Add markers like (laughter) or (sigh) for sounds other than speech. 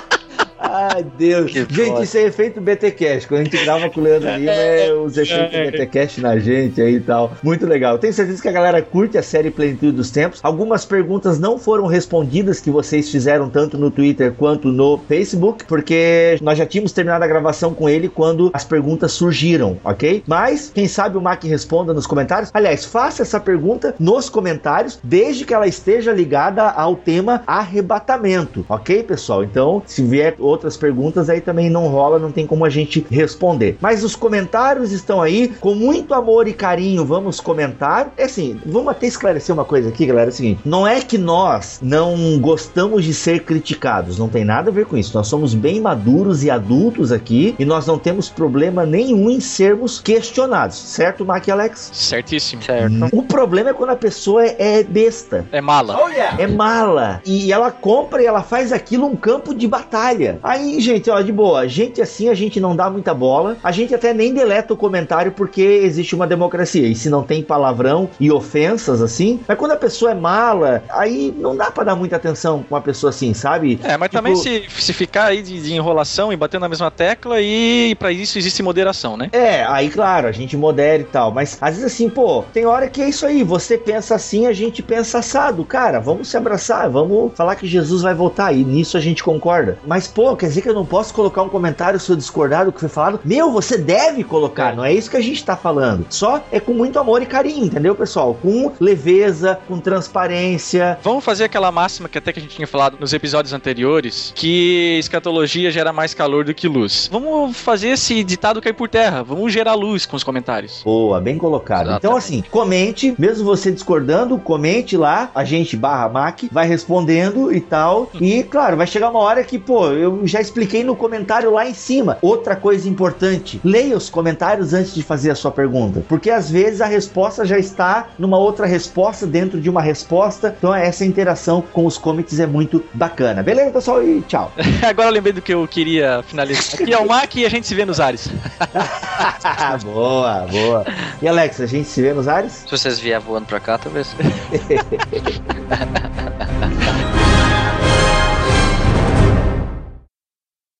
Ai, Deus. Que gente, foda. isso é efeito BTcast. Quando a gente grava com o Leandro Lima, é os efeitos BTcast na gente aí e tal. Muito legal. Tenho certeza que a galera curte a série Plenitude dos Tempos. Algumas perguntas não foram respondidas que vocês fizeram tanto no Twitter quanto no Facebook, porque nós já tínhamos terminado a gravação com ele quando as perguntas surgiram, ok? Mas, quem sabe o Mac responda nos comentários. Aliás, faça essa pergunta nos comentários, desde que ela esteja ligada ao tema arrebatamento, ok, pessoal? Então, se vier outras perguntas, aí também não rola, não tem como a gente responder. Mas os comentários estão aí, com muito amor e carinho, vamos comentar. É assim, vamos até esclarecer uma coisa aqui, galera. É o seguinte: não é que nós não gostamos de ser criticados, não tem nada a ver com isso. Nós somos bem maduros e adultos aqui e nós não temos problema nenhum em sermos questionados, certo, Mac e Alex? Certíssimo. Certo. O problema é quando a pessoa é é besta. É mala. É mala. E ela compra e ela faz aquilo um campo de batalha. Aí, gente, ó, de boa. Gente assim, a gente não dá muita bola. A gente até nem deleta o comentário porque existe uma democracia. E se não tem palavrão e ofensas assim. Mas quando a pessoa é mala, aí não dá pra dar muita atenção com uma pessoa assim, sabe? É, mas Tipo- também se, se ficar aí de, de enrolação e batendo na mesma tecla, e pra isso existe moderação, né? É, aí claro, a gente modera e tal, mas às vezes assim, pô, tem hora que é isso aí, você pensa assim, a gente pensa assado, cara, vamos se abraçar, vamos falar que Jesus vai voltar e nisso a gente concorda. Mas pô, quer dizer dizer que eu não posso colocar um comentário se eu discordar do que foi falado? Meu, você deve colocar, não é isso que a gente tá falando. Só é com muito amor e carinho, entendeu, pessoal? Com leveza, com transparência. Vamos fazer aquela máxima que até que a gente tinha falado nos episódios anteriores, que escatologia gera mais calor do que luz. Vamos fazer esse ditado cair por terra. Vamos gerar luz com os comentários. Boa, bem colocado. Exatamente. Então, assim, comente, mesmo você discordando, comente lá, a gente barra Mac, vai respondendo e tal. E, claro, vai chegar uma hora que, pô, eu já expliquei no comentário lá em cima. Outra coisa importante, leia os comentários antes de fazer a sua pergunta. Porque às vezes a resposta já está numa outra resposta dentro de uma resposta. Então, essa interação com os comics é muito bacana. Beleza, pessoal? E tchau. (laughs) Agora eu lembrei do que eu queria finalizar. Aqui é o Mac e a gente se vê nos ares. (laughs) boa, boa. E Alex, a gente se vê nos ares? Se vocês vier voando pra cá, talvez. (laughs)